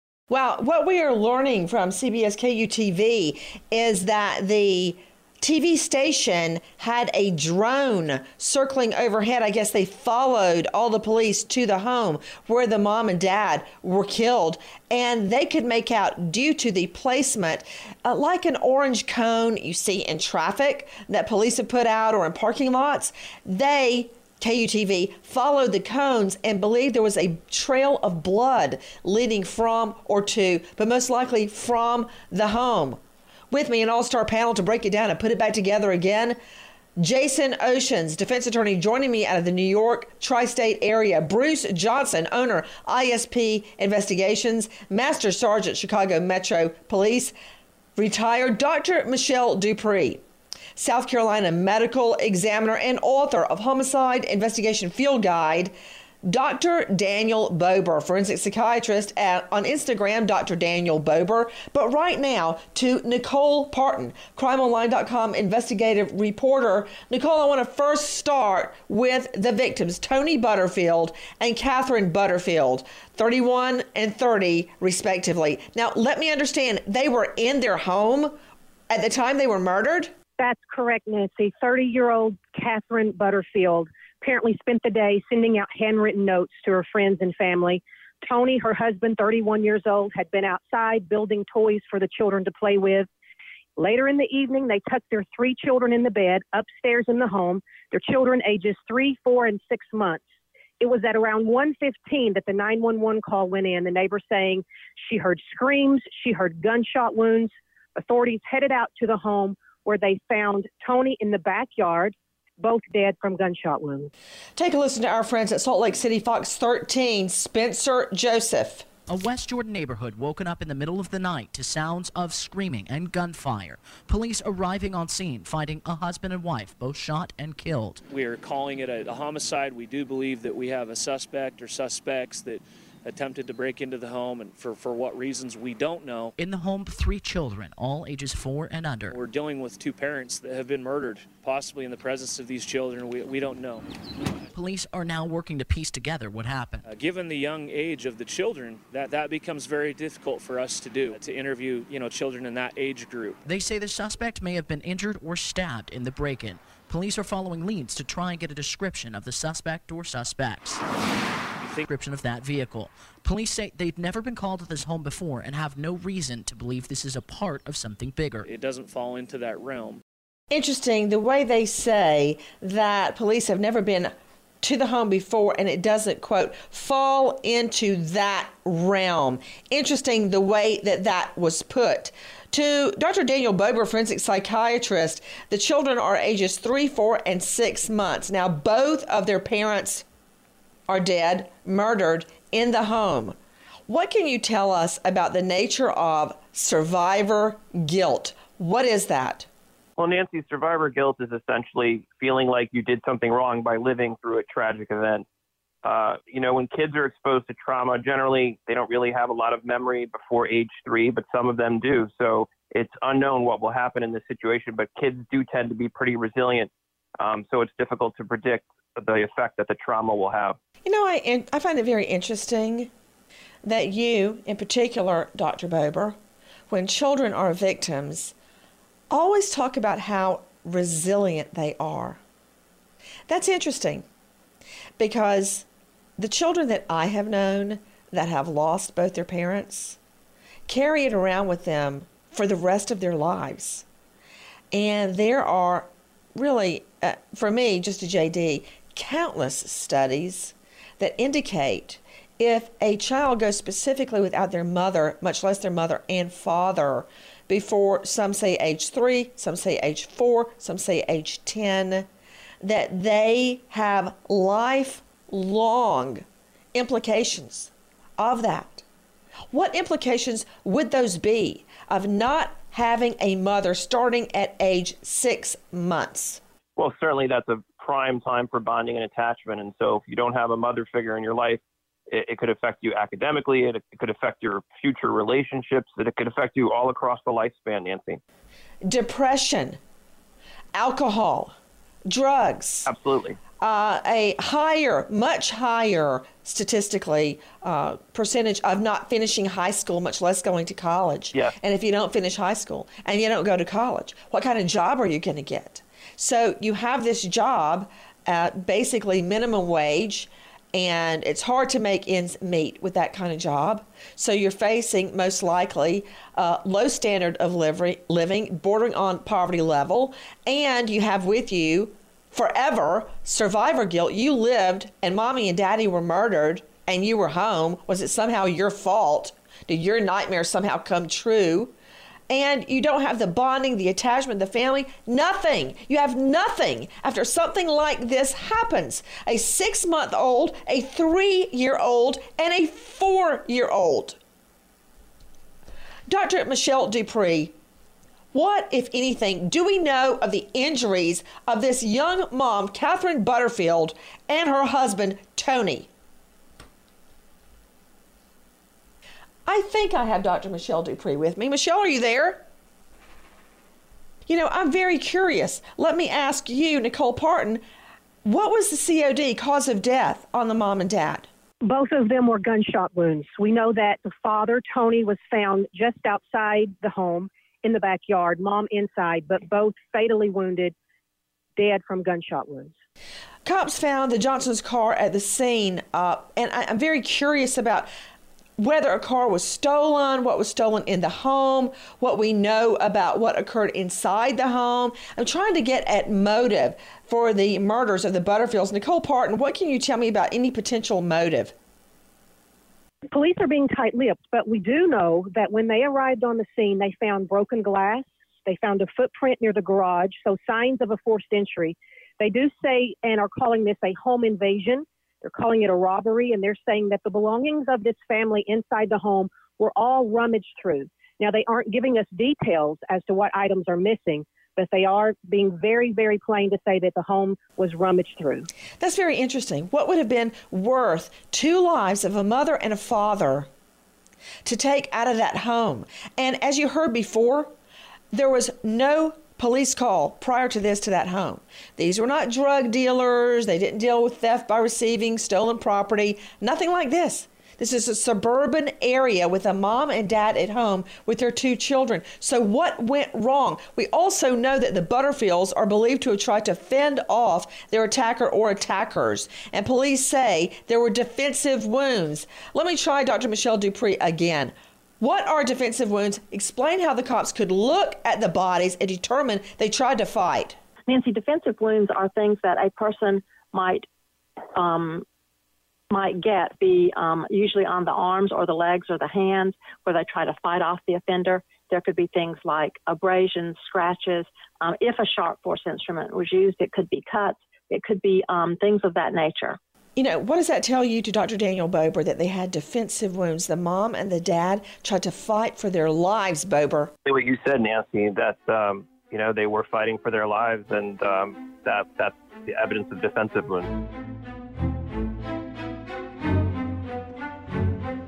Well, what we are learning from CBS KUTV is that the TV station had a drone circling overhead. I guess they followed all the police to the home where the mom and dad were killed. And they could make out, due to the placement, uh, like an orange cone you see in traffic that police have put out or in parking lots, they KUTV followed the cones and believed there was a trail of blood leading from or to, but most likely from the home with me, an all star panel to break it down and put it back together again. Jason Oshins, defense attorney, joining me out of the New York tri state area. Bruce Johnson, owner, ISP Investigations, Master Sergeant, Chicago Metro Police. Retired Dr. Michelle DuPre, South Carolina medical examiner and author of Homicide Investigation Field Guide. Dr. Daniel Bober, forensic psychiatrist at, on Instagram, Dr. Daniel Bober. But right now to Nicole Partin, crimeonline.com investigative reporter. Nicole, I want to first start with the victims, Tony Butterfield and Catherine Butterfield, 31 and 30, respectively. Now, let me understand, they were in their home at the time they were murdered? That's correct, Nancy. 30 year old Catherine Butterfield apparently spent the day sending out handwritten notes to her friends and family. Tony, her husband, 31 years old, had been outside building toys for the children to play with. Later in the evening, they tucked their three children in the bed upstairs in the home, their children ages three, four, and six months. It was at around 1:15 that the 911 call went in. The neighbor saying she heard screams, she heard gunshot wounds. Authorities headed out to the home where they found Tony in the backyard both dead from gunshot wounds. Take a listen to our friends at Salt Lake City Fox 13, Spencer Joseph. A West Jordan neighborhood woken up in the middle of the night to sounds of screaming and gunfire. Police arriving on scene, finding a husband and wife both shot and killed. We are calling it a, a homicide. We do believe that we have a suspect or suspects that attempted to break into the home, and for, for what reasons we don't know. In the home, three children, all ages four and under. We're dealing with two parents that have been murdered, possibly in the presence of these children. We, we don't know. Police are now working to piece together what happened. Uh, given the young age of the children, that, that becomes very difficult for us to do, to interview you know, children in that age group. They say the suspect may have been injured or stabbed in the break in. Police are following leads to try and get a description of the suspect or suspects description of that vehicle. Police say they've never been called to this home before and have no reason to believe this is a part of something bigger. It doesn't fall into that realm. Interesting the way they say that police have never been to the home before and it doesn't, quote, fall into that realm. Interesting the way that that was put. To Dr. Daniel Bober, forensic psychiatrist, the children are ages three, four, and six months. Now, both of their parents are dead, murdered in the home. What can you tell us about the nature of survivor guilt? What is that? Well, Nancy, survivor guilt is essentially feeling like you did something wrong by living through a tragic event. Uh, you know, when kids are exposed to trauma, generally they don't really have a lot of memory before age three, but some of them do. So it's unknown what will happen in this situation, but kids do tend to be pretty resilient. Um, so it's difficult to predict the effect that the trauma will have. You know, I, I find it very interesting that you, in particular, Dr. Bober, when children are victims, always talk about how resilient they are. That's interesting because the children that I have known that have lost both their parents carry it around with them for the rest of their lives. And there are really, uh, for me, just a JD, countless studies that indicate if a child goes specifically without their mother, much less their mother and father, before some say age three, some say age four, some say age 10, that they have lifelong implications of that. What implications would those be of not having a mother starting at age six months? Well, certainly that's a prime time for bonding and attachment. And so if you don't have a mother figure in your life, it, it could affect you academically, it, it could affect your future relationships, that it could affect you all across the lifespan, Nancy. Depression, alcohol, drugs. Absolutely. Uh, a higher, much higher statistically uh, percentage of not finishing high school, much less going to college. Yeah. And if you don't finish high school and you don't go to college, what kind of job are you going to get? So you have this job at basically minimum wage, and it's hard to make ends meet with that kind of job. So you're facing most likely uh, low standard of living, bordering on poverty level, and you have with you forever survivor guilt. You lived, and mommy and daddy were murdered, and you were home. Was it somehow your fault? Did your nightmare somehow come true? And you don't have the bonding, the attachment, the family, nothing. You have nothing after something like this happens. A six month old, a three year old, and a four year old. Dr. Michelle DuPre, what, if anything, do we know of the injuries of this young mom, Catherine Butterfield, and her husband, Tony? I think I have Dr. Michelle DuPre with me. Michelle, are you there? You know, I'm very curious. Let me ask you, Nicole Partin, what was the COD, cause of death, on the mom and dad? Both of them were gunshot wounds. We know that the father, Tony, was found just outside the home in the backyard, mom inside, but both fatally wounded, dead from gunshot wounds. Cops found the Johnson's car at the scene, uh, and I, am very curious about whether a car was stolen, what was stolen in the home, what we know about what occurred inside the home. I'm trying to get at motive for the murders of the Butterfields. Nicole Partin, what can you tell me about any potential motive? Police are being tight lipped, but we do know that when they arrived on the scene, they found broken glass. They found a footprint near the garage, so signs of a forced entry. They do say and are calling this a home invasion. They're calling it a robbery, and they're saying that the belongings of this family inside the home were all rummaged through. Now, they aren't giving us details as to what items are missing, but they are being very, very plain to say that the home was rummaged through. That's very interesting. What would have been worth two lives of a mother and a father to take out of that home? And as you heard before, there was no police call prior to this to that home. These were not drug dealers. They didn't deal with theft by receiving stolen property. Nothing like this. This is a suburban area with a mom and dad at home with their two children. So, what went wrong? We also know that the Butterfields are believed to have tried to fend off their attacker or attackers. And police say there were defensive wounds. Let me try Dr. Michelle DuPre again. What are defensive wounds? Explain how the cops could look at the bodies and determine they tried to fight. Nancy, defensive wounds are things that a person might um, might get be um, usually on the arms or the legs or the hands where they try to fight off the offender. There could be things like abrasions, scratches. Um, if a sharp force instrument was used, it could be cuts. It could be um, things of that nature. You know, what does that tell you to Dr. Daniel Bober that they had defensive wounds? The mom and the dad tried to fight for their lives, Bober. What you said, Nancy, that, um, you know, they were fighting for their lives, and um, that that's the evidence of defensive wounds.